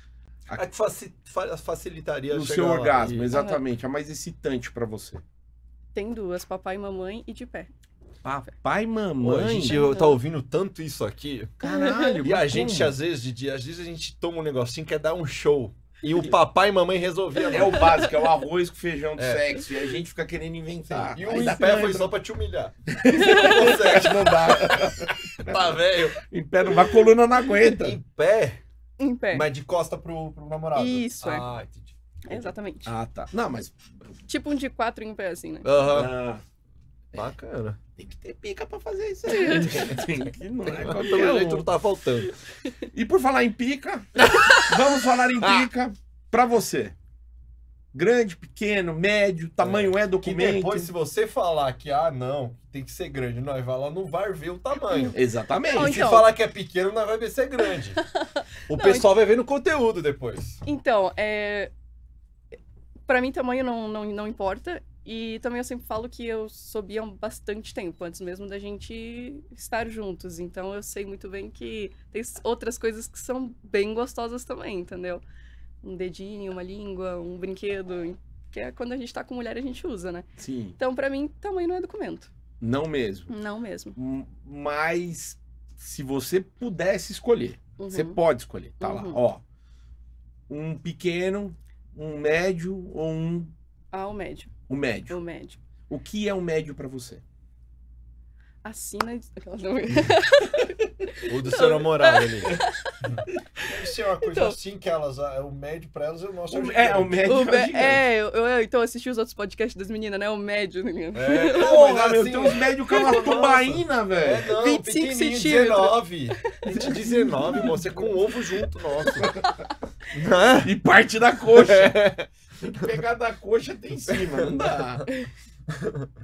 A que faci- fa- facilitaria o seu lá. orgasmo, E- exatamente, a mais excitante pra você? Tem duas, papai e mamãe e de pé. Papai, Pô, mamãe. a gente eu- tá ouvindo tanto isso aqui. Caralho, E a gente, como? às vezes, de dia, às vezes a gente toma um negocinho que é dar um show. E o papai e mamãe resolvia. É o básico, é o arroz com feijão do É. sexo. E a gente fica querendo inventar. E o em pé foi só pra te humilhar. Não consegue, não dá. Tá, velho. Em pé, não, a coluna não aguenta. Em pé, Em pé. mas de costa pro, pro namorado. Isso, é. Ah, entendi. Exatamente. Ah, tá. Não, mas. Tipo um de quatro em pé, assim, né? Aham. ah, Bacana. tem que ter pica pra fazer isso aí. tem que, não é qualquer Pelo jeito não tá faltando. E por falar em pica, vamos falar em pica pra você. Grande, pequeno, médio, tamanho é, Que documento. depois, se você falar que, ah, não, tem que ser grande, nós vai lá no VAR ver o tamanho. Exatamente. Não, E se então- falar que é pequeno, nós vai ver se é grande. O pessoal vai ver no conteúdo depois. Então, é... Pra mim, tamanho não, não, não importa. E também eu sempre falo que eu soube há bastante tempo, antes mesmo da gente estar juntos. Então eu sei muito bem que tem outras coisas que são bem gostosas também, entendeu? Um dedinho, uma língua, um brinquedo. Que é quando a gente tá com mulher a gente usa, né? Sim, Então, pra mim, tamanho não é documento. não mesmo. Não mesmo. M- Mas se você pudesse escolher, Uhum. você pode escolher. Tá lá, Uhum. ó. Um pequeno, um médio ou um, Ah, o médio. um médio. O médio. O que é um médio pra você? Assina. Aquela não- O do seu namorado ali. Ser uma coisa Então. assim que elas. O médio pra elas é o nosso. O- é, o médio O é, é, eu, eu- então assisti os outros podcasts das meninas, né? O médio. né? É, não, Porra, mas meu, assim, tem uns médios com uma Nossa. tubaína, É, velho. não, 25 pequenininho, centímetros. 19. 19, moço. É com ovo junto, nossa. Né? E parte da coxa. Tem que pegar da coxa até em cima, não dá.